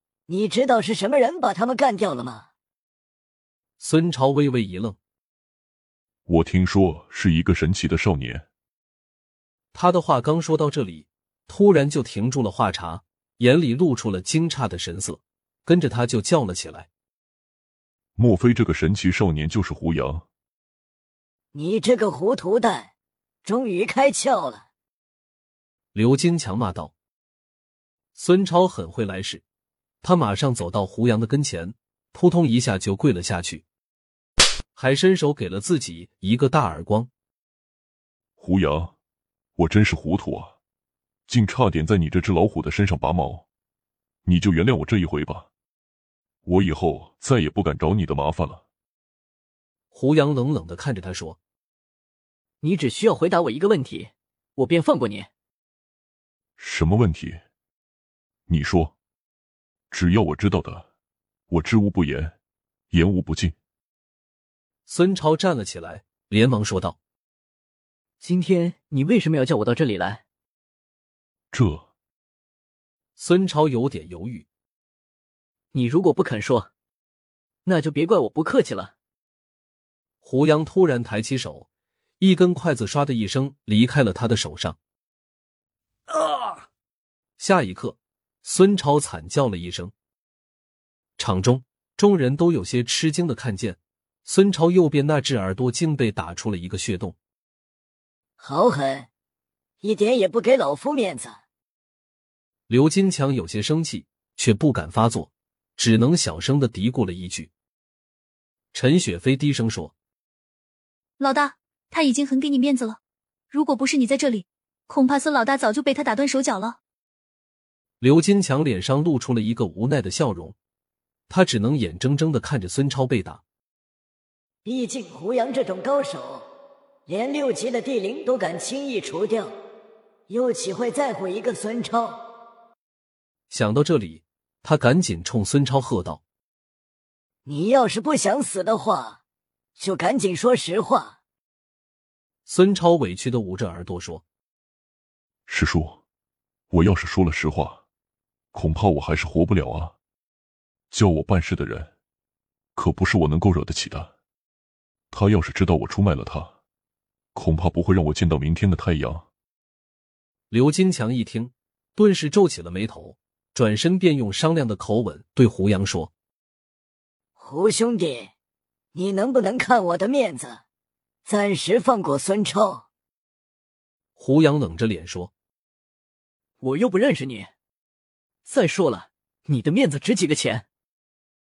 你知道是什么人把他们干掉了吗？孙超微微一愣，我听说是一个神奇的少年。他的话刚说到这里，突然就停住了话茬，眼里露出了惊诧的神色，跟着他就叫了起来。莫非这个神奇少年就是胡杨？你这个糊涂蛋，终于开窍了！刘金强骂道。孙超很会来事，他马上走到胡杨的跟前，扑通一下就跪了下去，还伸手给了自己一个大耳光。胡杨，我真是糊涂啊，竟差点在你这只老虎的身上拔毛，你就原谅我这一回吧。我以后再也不敢找你的麻烦了。胡杨冷冷的看着他说：“你只需要回答我一个问题，我便放过你。”什么问题？你说，只要我知道的，我知无不言，言无不尽。孙超站了起来，连忙说道：“今天你为什么要叫我到这里来？”这，孙超有点犹豫。你如果不肯说，那就别怪我不客气了。胡杨突然抬起手，一根筷子唰的一声离开了他的手上。啊！下一刻，孙超惨叫了一声。场中众人都有些吃惊的看见，孙超右边那只耳朵竟被打出了一个血洞。好狠，一点也不给老夫面子。刘金强有些生气，却不敢发作。只能小声的嘀咕了一句。陈雪飞低声说：“老大，他已经很给你面子了。如果不是你在这里，恐怕孙老大早就被他打断手脚了。”刘金强脸上露出了一个无奈的笑容，他只能眼睁睁的看着孙超被打。毕竟胡杨这种高手，连六级的地灵都敢轻易除掉，又岂会在乎一个孙超？想到这里。他赶紧冲孙超喝道：“你要是不想死的话，就赶紧说实话。”孙超委屈的捂着耳朵说：“师叔，我要是说了实话，恐怕我还是活不了啊！叫我办事的人，可不是我能够惹得起的。他要是知道我出卖了他，恐怕不会让我见到明天的太阳。”刘金强一听，顿时皱起了眉头。转身便用商量的口吻对胡杨说：“胡兄弟，你能不能看我的面子，暂时放过孙超？胡杨冷着脸说：“我又不认识你。再说了，你的面子值几个钱？”